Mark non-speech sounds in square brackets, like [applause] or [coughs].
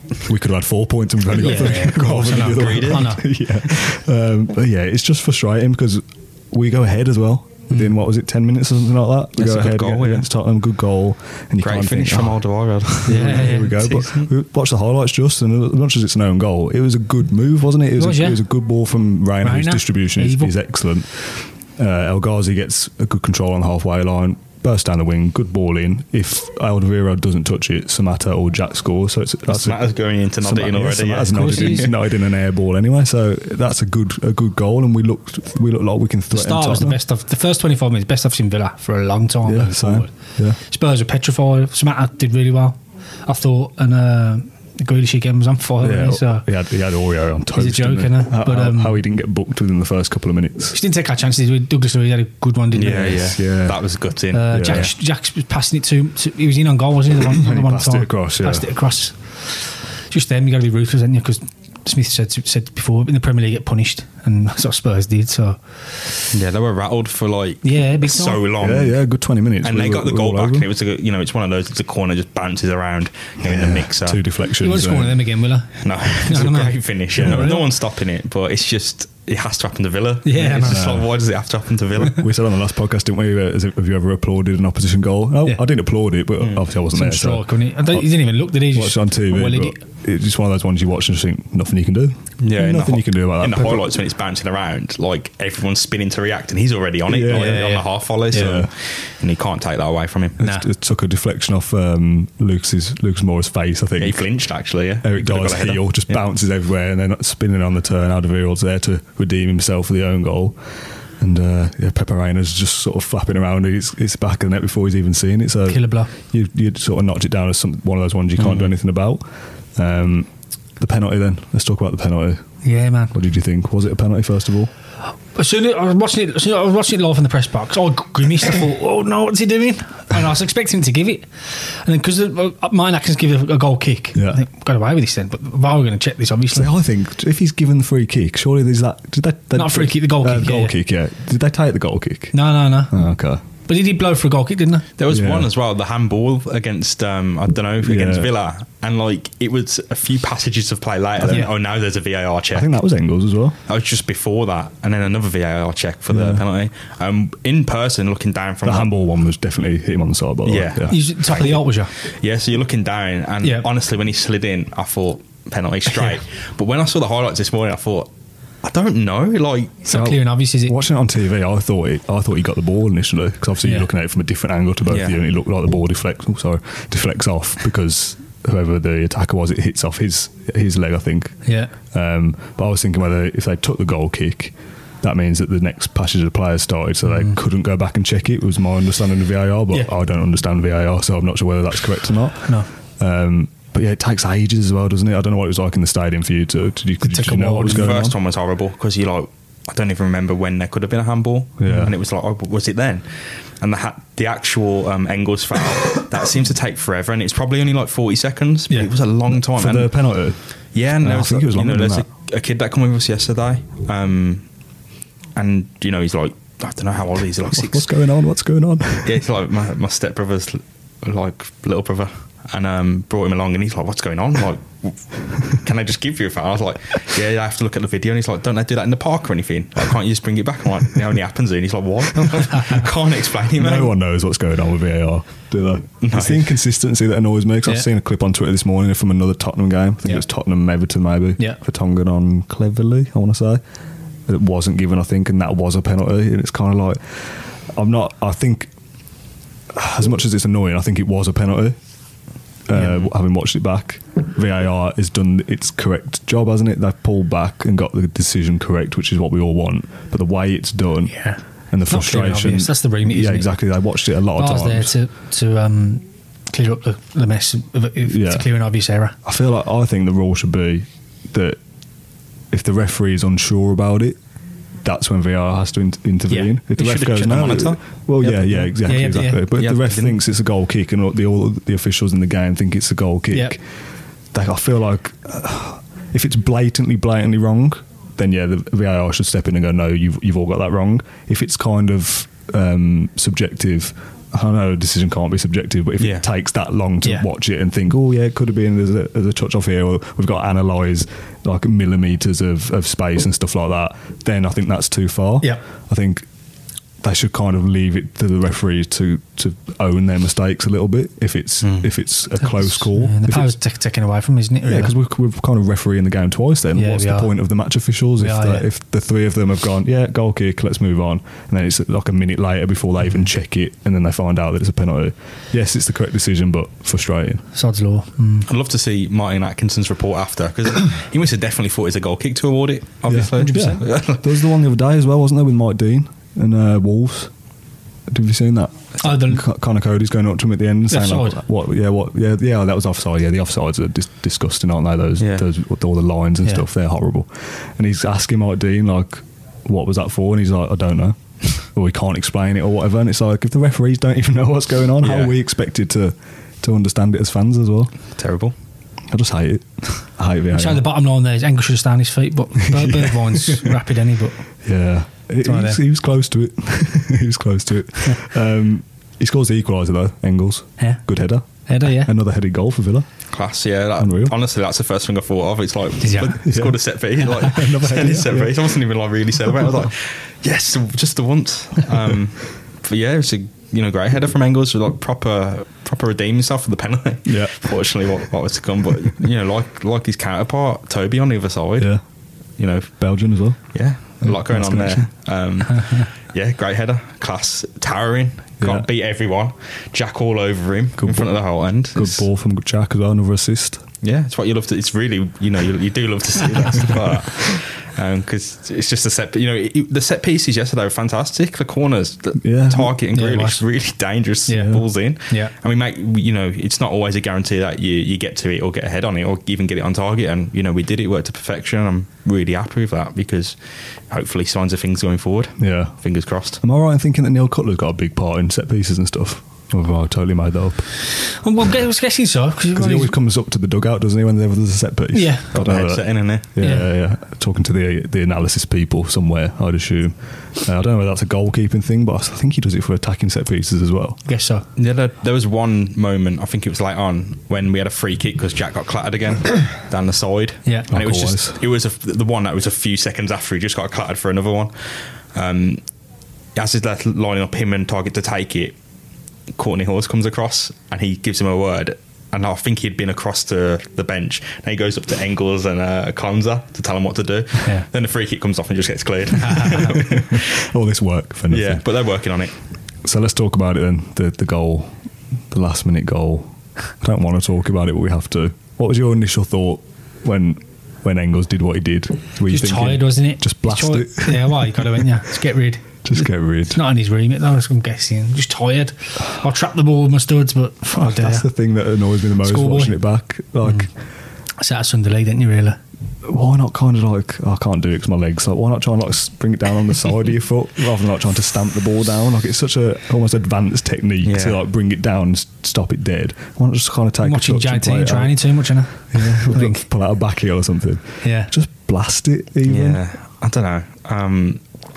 we could have had four points and we've only got Yeah, three yeah, of goals. course, I and know. the other Agreed. one- I know. yeah. Um, but [laughs] yeah, it's just frustrating because we go ahead as well. Within what was it, ten minutes or something like that? We That's go a good ahead goal, against- yeah. against Tottenham, good goal, and you great can't finish think, from "Oh, Alderweireld. [laughs] Yeah, here we yeah. go. Decent. But we watched the highlights, Justin. and As much as it's an own goal, it was a good move, wasn't it? It was, It was, a, yeah. it was a good ball from Reina. His Reina. distribution is, Evil. is excellent. Uh, El Ghazi gets a good control on the halfway line, burst down the wing, good ball in. If Alderweireld doesn't touch it, Samata or Jack score. So it's that's a- Matters going into Samata- Nottingham already. yeah. Samata's Of course nodded, he in, is. nodded in an air ball anyway. So that's a good a good goal, and we looked we looked like we can The threaten. start was the Tottenham. best of the first 25 minutes, best I've seen Villa for a long time. Yeah, going same. forward. Yeah. Spurs were petrified. Samata did really well, I thought, and uh, Grealish again was on fire. Yeah, wasn't he? so he had he had Oreo on toast. a joke, didn't he? innit? How, But, how- um, how he didn't get booked within the first couple of minutes. she didn't take our chances. Douglas Luiz had a good one, didn't yeah, he? yeah, Yeah. That was gutting. Uh, Yeah. Jack, Jack was passing it to, to. He was in on goal, wasn't he? [laughs] The one, the one passed it time. across, yeah. Passed it across. Just then, you got to be ruthless, haven't you? Because Smith said said before in the Premier League, get punished, and that's what Spurs did. So yeah, they were rattled for like Yeah, big so time. long. Yeah, yeah, good 20 minutes. And We they were- got the we goal were back, over and them. it was a, you know it's one of those it's a corner just bounces around you know, in the mixer. Two deflections. uh, you won't score yeah. one of them again, will I? No, it's no, a no. great finish. Yeah. No, No, no. one's stopping it, but it's just it has to happen to Villa. Yeah, it's no. just like, why does it have to happen [laughs] to Villa? [laughs] We said on the last podcast, didn't we? uh, Is it, have you ever applauded an opposition goal? No, Yeah. I didn't applaud it, but obviously I wasn't Some there. so- strike, wasn't he? I don't, he didn't even look, did he? He Watched it on just- TV. well, he but did- it's just one of those ones you watch and just think nothing you can do. in the nothing hi- you can do about that. In the Pep- highlights when it's bouncing around, like everyone's spinning to react, and he's already on it, Yeah, like, yeah, on yeah. the half volley, so Yeah. and he can't take that away from him. It, it took a deflection off um, Lucas's Lucas Moore's face, I think. Yeah, he flinched actually. Yeah, Eric He could've Dyer's got a header. heel just Yeah. bounces everywhere and then spinning on the turn. Alderweireld's there to redeem himself for the own goal. And uh, yeah, Pepe Reina's just sort of flapping around. It's, it's back of the net before he's even seen it. So Killer Mm-hmm. blow. You, you'd sort of knocked it down as some, one of those ones you can't do anything about. Um, the penalty then. Let's talk about the penalty. Yeah, man. What did you think? Was it a penalty, first of all? As soon as I was watching it, as soon as I was watching it live in the press box, I grimaced. I thought, "Oh no, what's he doing?" And I was expecting him to give it, and then because uh, mine Atkins give a, a goal kick, Yeah. I think, got away with this then. But VAR were going to check this, [laughs] obviously. See, I think if he's given the free kick, surely there's that. Did that, Not free kick, the goal Uh, kick, goal yeah. kick, yeah. Did they take the goal kick? No, no, no. Oh, okay. But he did blow for a goal kick, didn't he? There was Yeah. one as well, the handball against um, I don't know against Yeah. Villa, and like it was a few passages of play later. Then, Yeah. Oh, now there's a VAR check. I think that was Engels as well. I was just before that, and then another VAR check for the Yeah. penalty. Um, in person, looking down from The handball one was definitely hit him on the side, by the Yeah. way. You was top of the art, was you? Yeah, so you're looking down, and Yeah. honestly, when he slid in, I thought penalty straight. but when I saw the highlights this morning, I thought, I don't know, like It's not Well, clear and obvious, is it? Watching it on TV, I thought it, I thought he got the ball initially because obviously you're Yeah. looking at it from a different angle to both Yeah. of you, and it looked like the ball deflects. Oh, sorry, deflects off because whoever the attacker was, it hits off his his leg, I think. Yeah. Um, but I was thinking whether if they took the goal kick, that means that the next passage of the players started, so they couldn't go back and check it. Was my understanding of VAR, but Mm. Yeah. I don't understand VAR, so I'm not sure whether that's correct or not. No. Um, but yeah, it takes ages as well, doesn't it? I don't know what it was like in the stadium for you to. Did you, did took you a know while, what was the going first on? one was horrible because you like, I don't even remember when there could have been a handball, Yeah. and it was like, oh, was it then? And the ha- the actual um, [coughs] Engels foul that seems to take forever, and it's probably only like 40 seconds. but Yeah. It was a long time. for and- the penalty. Yeah, and No, there I was, think it was you longer know, than there's a, a kid that came with us yesterday, um, and you know he's like I don't know how old he is, he's like What's, six. what's going on? What's going on? yeah, it's like my my stepbrother's l- like little brother, and um, brought him along, and he's like, "What's going on? Like, w- can I just give you a fan? I was like, yeah, I have to look at the video. And he's like, don't they do that in the park or anything? Like, can't you just bring it back? I'm like, it only happens. And he's like, what? [laughs] can't explain [laughs] it, mate. No one knows what's going on with VAR, do they? No. It's the inconsistency that annoys me 'cause Yeah. I've seen a clip on Twitter this morning from another Tottenham game. I think Yeah. it was Tottenham Everton, maybe. Yeah. For Tongan on Cleverly, I want to say. It wasn't given, I think, and that was a penalty. And it's kind of like, I'm not, I think, as much as it's annoying, I think it was a penalty. Uh, Having watched it back, VAR has done its correct job, hasn't it? They've pulled back and got the decision correct, which is what we all want. But the way it's done, Yeah. and the Not clear and frustration, obvious. That's the remit, Yeah, isn't it? exactly. I watched it a lot of Bars times. there to to um, clear up the, the mess, of, of, Yeah. to clear an obvious error. I feel like I think the rule should be that if the referee is unsure about it, that's when VR has to in- intervene. Yeah. If the You ref should goes have checked the no, monitor. well, Yep. yeah, yeah, exactly, Yeah, yeah, exactly. yeah. But if Yeah, the ref didn't- thinks it's a goal kick and all the, all the officials in the game think it's a goal kick, Yep. they, I feel like uh, if it's blatantly, blatantly wrong, then yeah, the VAR should step in and go, no, you've you've all got that wrong. If it's kind of um, subjective. I know a decision can't be subjective, but if Yeah. it takes that long to Yeah. watch it and think, oh yeah, it could have been there's a, there's a touch off here, or we've got to analyse like millimeters of, of space and stuff like that, then I think that's too far. Yeah. I think they should kind of leave it to the referees to to own their mistakes a little bit if it's Hmm. if it's a close call. Yeah, the If it's- power's t- taken away from, isn't it? yeah, really? because we're, we're kind of refereeing the game twice. Then Yeah, what's we the are. point of the match officials We if are, the, yeah. if the three of them have gone, yeah, goal kick, let's move on, and then it's like a minute later before they Hmm. even check it, and then they find out that it's a penalty. Yes, it's the correct decision, but frustrating. sod's law. Mm. I'd love to see Martin Atkinson's report after because he must have definitely thought it's a goal kick to award it, obviously. there was the one the other day as well, wasn't there, with Mike Dean and uh, Wolves. Have you seen that? Oh, the- Co- Connor Cody's going up to him at the end and saying, like, Offside. "What? Yeah, what? Yeah, yeah. That was offside. Yeah, the offsides are dis- disgusting, aren't they? Those, Yeah. those, all the lines and Yeah. stuff. They're horrible." And he's asking Mike Dean, like, "What was that for?" And he's like, "I don't know." [laughs] or we can't explain it or whatever. And it's like, if the referees don't even know what's going on, how Yeah. are we expected to to understand it as fans as well? [laughs] Terrible. I just hate it. [laughs] I hate it. So the bottom line there is Angus should have stayed on his [laughs] feet, but Bird Birdvine's rapid any, but Yeah, he, he one of was- them. he was close to it. [laughs] he was close to [laughs] it. Um, he scores the equaliser though. Engels, Yeah. good header. header, yeah. Another headed goal for Villa. Class, yeah. that- Unreal. Honestly, that's the first thing I thought of. It's like Yeah. it's called a set piece. [laughs] Like [laughs] Another it's idea, set yeah. piece. I wasn't even like really celebrating. I was like, yes, just the once. [laughs] Um, but yeah, it's a you know great header from Engels with like proper proper redeem himself for the penalty. Yeah. [laughs] Fortunately, what, what was to come, but you know, like like his counterpart Toby on the other side. Yeah, You know, Belgian as well. yeah, a lot going Nice on there. Um, [laughs] yeah, great header, class, towering. Can't Yeah. beat everyone. Jack all over him in front of the whole end. Good It's- ball from Jack as well. Another assist. yeah, it's what you love to. It's really you know you, you do love to see that stuff [laughs] like that because it's just a set. You know it, the set pieces yesterday were fantastic. The corners, the Yeah. target and Yeah, it Grealish, was. really [laughs] dangerous Yeah. balls in. Yeah. and we make you know it's not always a guarantee that you you get to it or get ahead on it or even get it on target. And you know we did it, worked to perfection. I'm really happy with that because hopefully signs of things going forward. Yeah. fingers crossed. Am I right in thinking that Neil Cutler's got a big part in set pieces and stuff? Or have I totally made that up? And well, I was guessing so. Because he always comes up to the dugout, doesn't he, whenever there's a set piece? Yeah. I don't Got the know that. headset in, innit? Yeah, Yeah. yeah, yeah. Talking to the the analysis people somewhere, I'd assume. Uh, I don't know whether that's a goalkeeping thing, but I think he does it for attacking set pieces as well. guess so. Yeah, there, there was one moment, I think it was late on, when we had a free kick because Jack got clattered [coughs] again down the side. Yeah. And it was just, Likewise. it was a, the one that was a few seconds after he just got clattered for another one. Um, as he's left lining up him and Target to take it, Courtney Hawes comes across and he gives him a word. And I think he'd been across to the bench. And he goes up to Engels and uh, Konza to tell him what to do. Yeah. Then the free kick comes off and just gets [laughs] cleared. [laughs] All this work for nothing. yeah, but they're working on it. So let's talk about it then. The the goal, the last minute goal. I don't want to talk about it, but we have to. What was your initial thought when when Engels did what he did? Were you Just thinking, tired, wasn't it? Just blast He's tired. it. Yeah, well, you got to win, yeah. Just get rid. [laughs] Just get rid. [laughs] It's not on his remit, though, I'm guessing. Just tired. I'll trap the ball with my studs, but oh, dear. That's the thing that annoys me the most Schoolboy. watching it back. Like, Sat at Sunday league, didn't you, really? Mm. why not kind of like I can't do it because my legs. Like, why not try and like s- bring it down on [laughs] the side of your foot rather than like trying to stamp the ball down? Like, it's such a almost advanced technique Yeah. to like bring it down, and s- stop it dead. Why not just kind of take I'm a watching touch and play JT it out? training too much, innit? [laughs] Yeah, I think. pull out a back heel or something. Yeah. just blast it. Even Yeah, I don't know. Um,